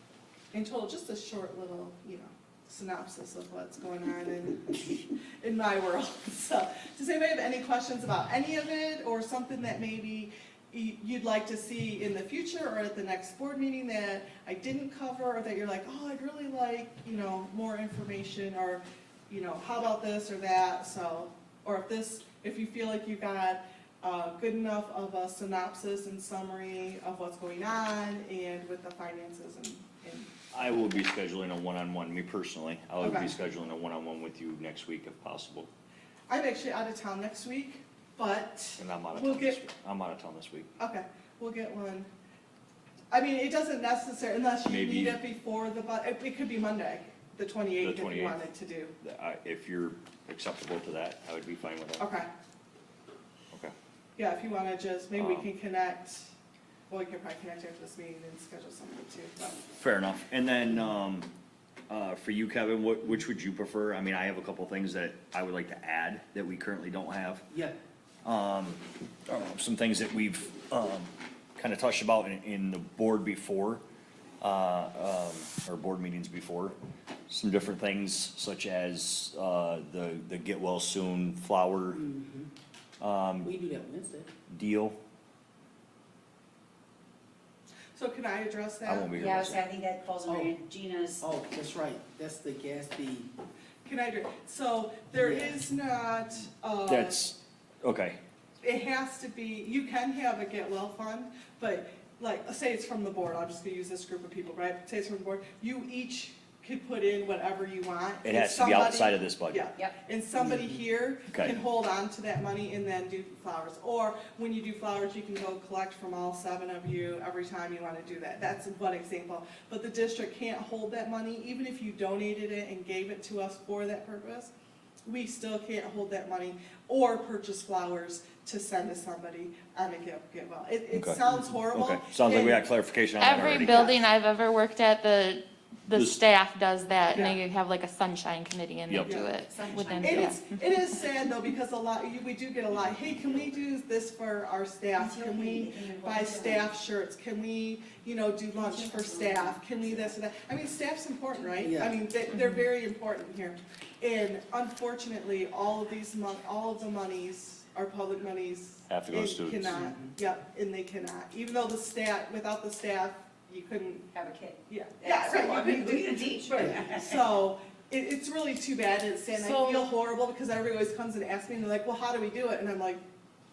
in total, just a short little, you know, synopsis of what's going on in, in my world. So, does anybody have any questions about any of it, or something that maybe y- you'd like to see in the future, or at the next board meeting that I didn't cover, or that you're like, oh, I'd really like, you know, more information, or, you know, how about this or that, so, or if this, if you feel like you got uh, good enough of a synopsis and summary of what's going on and with the finances and, and, I will be scheduling a one-on-one, me personally. I will be Okay. scheduling a one-on-one with you next week if possible. I'm actually out of town next week, but, And I'm out of We'll town this get- week. I'm out of town this week. okay, we'll get one. I mean, it doesn't necessarily, unless you Maybe- need it before the, bu- it, it could be Monday, the twenty-eighth, The if you 28th. wanted to do, Th- I- If you're acceptable to that, I would be fine with that. okay. Okay. Yeah, if you wanna just, maybe we Um, can connect, well, we can probably connect after this meeting and schedule something too, but. Fair enough. And then, um, uh, for you, Kevin, what, which would you prefer? I mean, I have a couple things that I would like to add that we currently don't have. Yeah. uh, some things that we've kind of touched about in, in the board before, uh, um, or board meetings before. Some different things such as uh, the, the get well soon flower Mm. We do that Wednesday. deal. So can I address that? I won't be here. Yeah, I was next I think that falls under Gina's, Oh, that's right, that's the gas fee. Can I, address- so there Yeah. is not, uh. week. That's, okay, it has to be, you can have a get well fund, but like, let's say it's from the board, I'm just gonna use this group of people, right? Say it's from the board, you each could put in whatever you want. it has to be outside of this budget. Mm-hmm. Yeah, yep, and somebody here Okay. can hold on to that money and then do flowers. Or when you do flowers, you can go collect from all seven of you every time you wanna do that. That's one example. But the district can't hold that money, even if you donated it and gave it to us for that purpose. We still can't hold that money or purchase flowers to send to somebody on a get, get well. It, it Okay. sounds horrible. Okay, sounds like we and- got clarification on that Every already. building I've ever worked at, the, the The- staff does that, and Yeah. they have like a sunshine committee, and they Yep. do Yeah. it within, It yeah. is, it is sad though, because a lot, you- we do get a lot, hey, can we do this for our staff? Can we buy staff shirts? Can we, you know, do lunch for staff? Can we this and that? I mean, staff's important, right? I Yeah. mean, they, they're very important here. And unfortunately, all of these mon, all of the monies are public monies. Have to go to and students. Cannot, yep, and they cannot, even though the staff, without the staff, you couldn't, have a kid. yeah. That's right, you so, I mean, couldn't do- we can teach. Right, so it, it's really too bad and it's sad, and I So- feel horrible because everybody always comes and asks me and they're like, well, how do we do it? And I'm like,